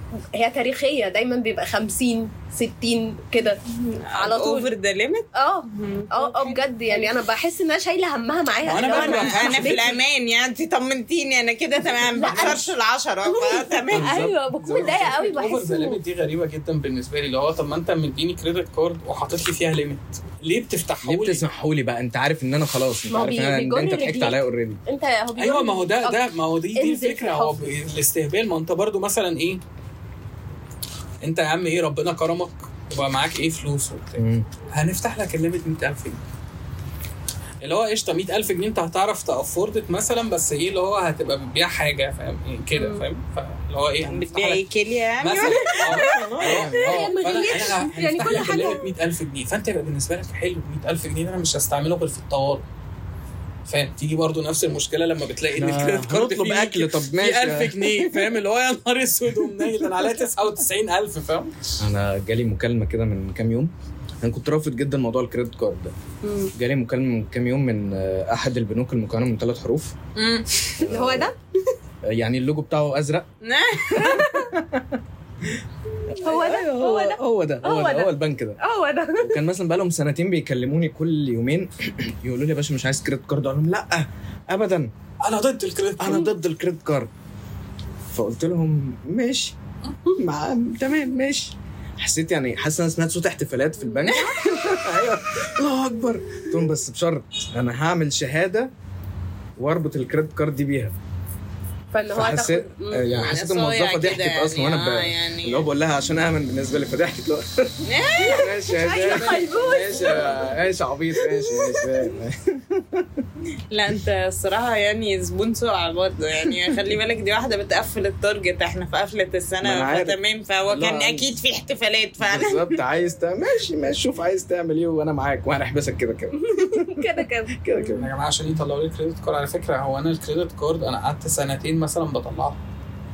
هي تاريخيه دايما بيبقى 50 60 كده على طول. اوفر ذا ليميت اه اه اه بجد يعني انا بحس ان انا شايله همها معايا ما أنا لو بقى ما انا انا في بيتي. الامان يعني انت طمنتيني انا كده تمام لا، ما أنا- بكسرش العشره آه، تمام ايوه بكون متضايقه قوي اوفر بحس ذا ليميت إنه- دي غريبه جدا بالنسبه لي اللي هو طب ما انت مديني كريدت كارد وحاطط لي فيها ليميت ليه بتفتحها ليه لي؟ بتسمحولي بقى انت عارف ان انا خلاص انت ما هو عارف ان أنا- بيجر انت ضحكت رجليك. عليا اوريدي انت هو بيقول ايوه ما هو ده ده ما هو دي, دي انزل الفكره هو في ب- الاستهبال ما انت برضو مثلا ايه انت يا عم ايه ربنا كرمك وبقى معاك ايه فلوس وبتاع هنفتح لك الليميت 100000 جنيه اللي هو قشطه 100000 جنيه انت هتعرف تأفوردت مثلا بس ايه اللي هو هتبقى بتبيع حاجه فاهم إيه كده فاهم فاللي هو ايه هنفتح بتبيعي لك كيليا يعني مثلا آه، آه، آه، يعني ما فأنا- غليتش. أنا هنفتح يعني كل لك حاجة- الليميت 100000 جنيه فانت يبقى بالنسبه لك حلو 100000 جنيه ده انا مش هستعمله غير في الطوارئ فاهم تيجي برضو نفس المشكله لما بتلاقي ان الكريدت كارد هطلب فيه اكل طب في ماشي يعني. 1000 جنيه فاهم اللي هو يا نهار اسود ومنيل انا عليا 99000 فاهم انا جالي مكالمه كده من كام يوم انا كنت رافض جدا موضوع الكريدت كارد ده مم. جالي مكالمه من كام يوم من آه، احد البنوك المكونه من ثلاث حروف اللي هو ده آه، يعني اللوجو بتاعه ازرق نعم. هو ده أيوة، هو ده هو ده هو هو ده ده. هو البنك ده هو ده وكان مثلا بقالهم سنتين بيكلموني كل يومين يقولوا لي يا باشا مش عايز كريدت كارد اقول لهم لا ابدا انا ضد الكريدت انا ضد الكريدت كارد فقلت لهم ماشي مع تمام ماشي حسيت يعني حاسس إن انا سمعت صوت احتفالات في البنك ايوه الله اكبر قلت لهم بس بشرط انا هعمل شهاده واربط الكريدت كارد دي بيها فاللي هو فحسيت هتاخد- مم. يعني. آه، يعني حسيت الموظفه ضحكت اصلا وانا آه، ب- اللي هو بقول لها عشان امن بالنسبه لي فضحكت لو- ماشي يا أيوة، شيخ. خيبوش. ماشي يا- ماشي يا عبيط ماشي ماشي لا انت الصراحه يعني زبون سرعه برضه يعني خلي بالك دي واحده بتقفل التارجت احنا في قفله ما أنا السنه عارف. فتمام فهو لا، كان أنا- اكيد في احتفالات فعلا بالظبط عايز تعمل ماشي ماشي شوف عايز تعمل ايه وانا معاك وهنحبسك كده كده كده كده كده يا كده جماعه عشان يطلعوا لي الكريدت كارد على فكره هو انا الكريدت كارد انا قعدت سنتين مثلا بطلعها